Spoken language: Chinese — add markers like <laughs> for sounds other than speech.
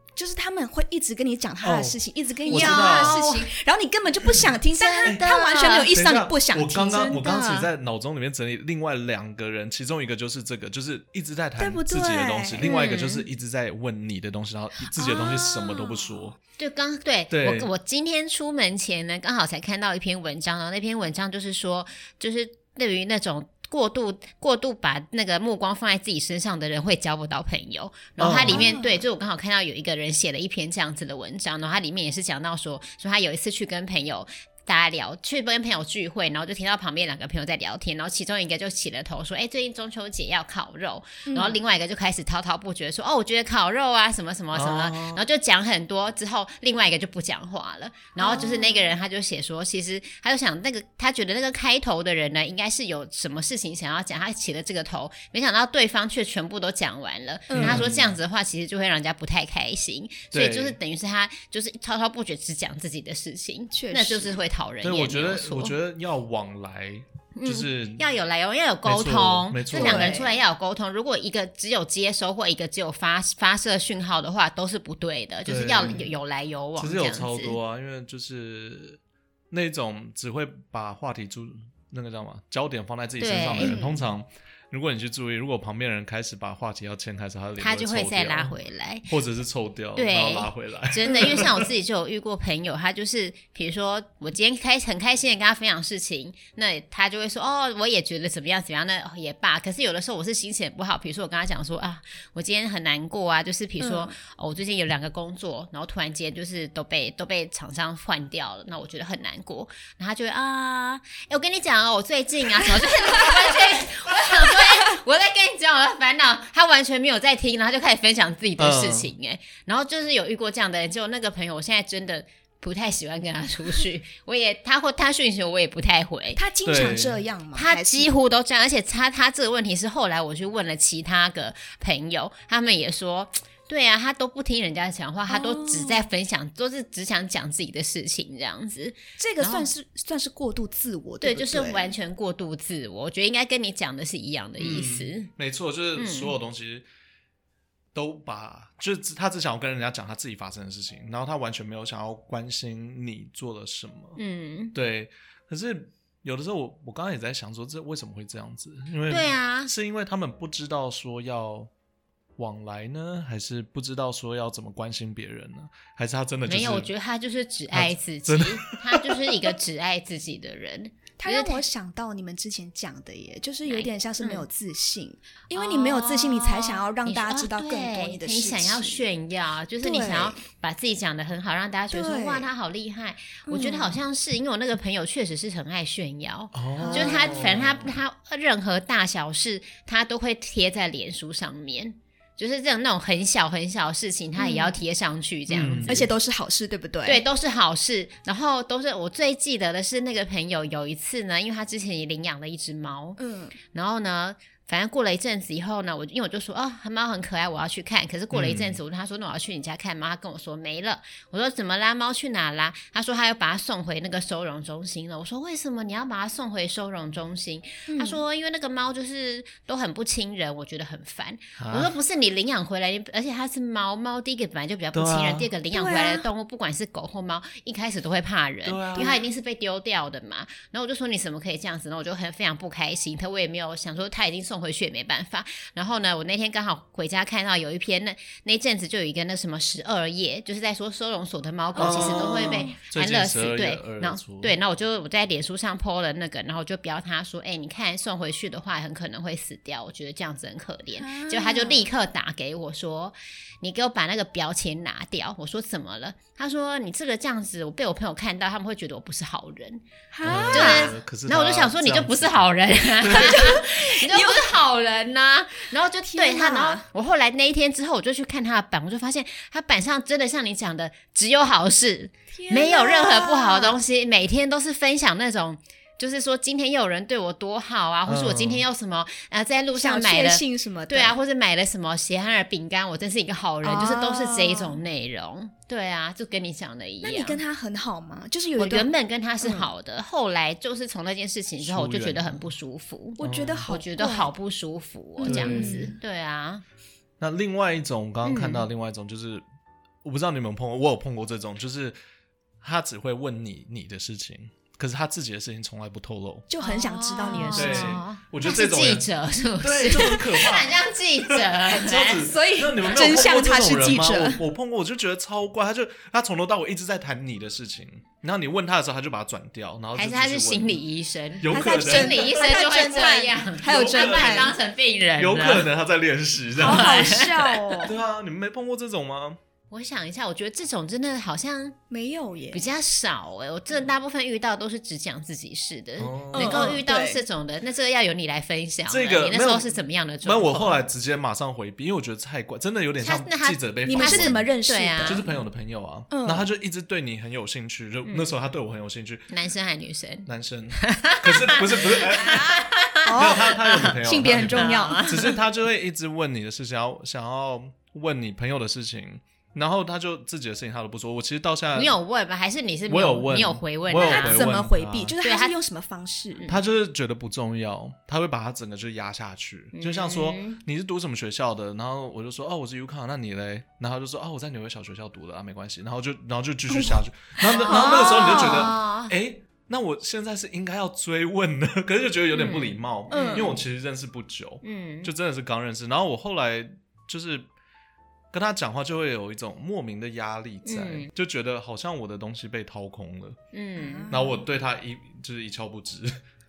就是他们会一直跟你讲他的事情，一直跟你哦我讲知道他哎的事情，然后你根本就不想听，但真的他他完全没有意识到等一你下不想我听。刚刚我真的刚刚只在脑中里面整理另外两个人，其中一个就是这个，就是一直在对谈不自对己的东西，另外一个嗯就是一直在问你的东西，然后自己的东西什么都不说。就刚对对我我今天出门前呢，刚好才看到一篇文章，然后那篇文章就是说，就是对于那种。过度过度把那个目光放在自己身上的人会交不到朋友。然后它里面、哦对，就我刚好看到有一个人写了一篇这样子的文章，然后它里面也是讲到说，说他有一次去跟朋友大家聊，去跟朋友聚会，然后就听到旁边两个朋友在聊天，然后其中一个就起了头说：“哎，最近中秋节要烤肉。”然后另外一个就开始滔滔不绝说：“哦，我觉得烤肉啊，什么什么什么。哦然后就讲很多之后，另外一个就不讲话了。然后就是那个人他就写说，其实他就想那个他觉得那个开头的人呢，应该是有什么事情想要讲，他起了这个头，没想到对方却全部都讲完了。嗯那他说这样子的话，其实就会让人家不太开心。所以对就是等于是他就是滔滔不绝只讲自己的事情，确那就实是会讨人所厌。以我觉没有得错我觉得要往来，就是、要有来往，要有沟没错通，没错这两个人出来要有沟通。如果一个只有接收或一个只有发发射讯号的话，都是不对的，就是对要有有来有往。其实这有样子超多啊，因为就是那种只会把话题注那个叫什么焦点放在自己身上的人，对通常如果你去注意，如果旁边人开始把话题要牵开时，他的脸他就会会抽再掉拉，回来。或者是抽掉，对然后拉回来。 <laughs> 真的，因为像我自己就有遇过朋友，他就是比如说我今天开很开心的跟他分享事情，那他就会说哦，我也觉得怎么样怎么样，那哦也罢。可是有的时候我是心情很不好，比如说我跟他讲说啊，我今天很难过啊，就是比如说、哦，我最近有两个工作，然后突然间就是都被都被厂商换掉了，那我觉得很难过。然后他就会啊，哎、我跟你讲哦，我最近啊，什么就是 <laughs> 完全，我想说，哎我在跟你讲我的烦恼，他完全没有在听，然后就开始分享自己的事情、哎、然后就是有遇过这样的人，就那个朋友，我现在真的不太喜欢跟他出去，我也他或他讯息我也不太回，他经常这样吗？他哦还是几乎都这样，而且他他这个问题是后来我去问了其他个朋友，他们也说。对啊，他都不听人家讲话，他都只在分享，都是只想讲自己的事情这样子。这个然后算是算是过度自我，对，不就是完全过度自我，我觉得应该跟你讲的是一样的意思。没错，就是嗯所有东西都把，就是只他只想要跟人家讲他自己发生的事情，然后他完全没有想要关心你做了什么。嗯，对，可是有的时候我我刚刚也在想说，这为什么会这样子？因为对啊是因为他们不知道说要。往来呢，还是不知道说要怎么关心别人呢？还是他真的就是没有，我觉得他就是只爱自己，他就是一个只爱自己的人。他因为让我想到你们之前讲的耶，就是有点像是没有自信，因为哦你没有自信，你才想要让你说大家知道更哦多对的事你情。想要炫耀，就是你对想要把自己讲的很好，让大家觉得说对哇，他好厉害。我觉得嗯好像是因为我那个朋友确实是很爱炫耀。哦，就是他，反正他他任何大小事，他都会贴在脸书上面，就是这种那种很小很小的事情，他也要贴上去这样嗯子。而且都是好事，对不对？对，，都是好事。然后都是我最记得的是那个朋友有一次呢，因为他之前也领养了一只猫，嗯，然后呢，反正过了一阵子以后呢，我因为我就说哦，猫很可爱，我要去看。可是过了一阵嗯子，我跟他说那我要去你家看猫，他跟我说没了。我说怎么啦？猫去哪啦？他说他要把它送回那个收容中心了。我说为什么你要把它送回收容中心？嗯他说因为那个猫就是都很不亲人，我觉得很烦。啊我说不是你领养回来，而且它是猫，猫第一个本来就比较不亲对人，啊第二个领养回来的动物，不管是狗或猫，一开始都会怕人，对啊因为它一定是被丢掉的嘛。然后我就说你怎么可以这样子呢？我就很非常不开心，他我也没有想说他已经送回去也没办法。然后呢，我那天刚好回家看到有一篇那那一阵子就有一个那什么十二夜，就是在说收容所的猫狗其实都会被哦最安近乐死， 12月对二，然出后对，那我就我在脸书上 po 了那个，然后就标他说，哎、你看送回去的话很可能会死掉，我觉得这样子很可怜。啊结果他就立刻打给我说，你给我把那个标签拿掉。我说怎么了？他说你这个这样子，我被我朋友看到，他们会觉得我不是好人。哈就是可是然后我就他想说，你这就样不子是好人、啊，你 <laughs> 就不是好人呐、然后就对天他，哪然后我后来那一天之后，我就去看他的版，我就发现他版上真的像你讲的，只有好事，天没有任何不好的西。东西，每天都是分享那种。就是说，今天又有人对我多好啊，或是我今天又什么，呃，在路上嗯小买确了，幸什么的，对啊，，或者买了什么鞋汉尔饼干，我真是一个好哦人，就是都是这一种内容。对啊，就跟你讲的一那样。你跟他很好吗？就是有我一嗯段原本跟他是好的，后来就是从那件事情之后，疏我就觉远得很了不舒服。我觉得好，嗯我觉得好，不舒服哦，这样对子。对啊，那另外一种，我刚刚看到嗯另外一种就是我不知道你们有没有碰过，我有碰过这种，就是他只会问你你的事情，可是他自己的事情从来不透露。就很想知道你的事情。哦我觉得这种是人记者 <laughs> 是不对，是？就很可 <laughs> 怕很。像记者， <laughs> 这样子，所以那你们没有真碰过相这他种是人记吗者我我碰过，我就觉得超怪，他就他从头到尾一直在谈你的事情，然后你问他的时候，他就把它转掉，哦然后就还是继他续是问心理医生？有还是可他能是心理医生就会这样，还有侦探他把你当成病人了，有可能他在练习这好样。好笑哦， <laughs> 对啊，你们没碰过这种吗？我想一下，我觉得这种真的好像没有耶比，较少哎、我真的大部分遇到都是只讲自己事的，哦能够遇到嗯嗯对这种的，那这个要由你来分享了。啊这个你那没有时候是怎么样的那状况？我后来直接马上回避，因为我觉得太怪，真的有点像他那他记者被你们访是问怎么认识的？对啊就是朋友的朋友啊，嗯然后他就一直对你很有兴趣，就那时候他对我很有兴趣，男生还是女生？男生，可是不是不是，哎 <laughs> 没有哦，他他有女朋友，性别很重 <laughs> 要，啊只是他就会一直问你的事情，想要想要问你朋友的事情，然后他就自己的事情他都不说。我其实到现在，你有问吧？还是你是没呃我有有问你有回问啊我有他回怎么回避？啊就是对他他嗯是用什么方式？他就是觉得不重要，他会把他整个就压下去，就像说嗯你是读什么学校的，然后我就说哦我是 UConn，那你嘞？然后他就说哦我在纽约小学校读的啊，没关系，然后就然后就继 <laughs> 续下去，然后那然后那个时候你就觉得哦哎。诶那我现在是应该要追问的， <laughs> 可是就觉得有点不礼貌，嗯因为我其实认识不久，嗯，就真的是刚认识。然后我后来就是跟他讲话，就会有一种莫名的压力在，嗯就觉得好像我的东西被掏空了。嗯，然后我对他一就是一窍不知，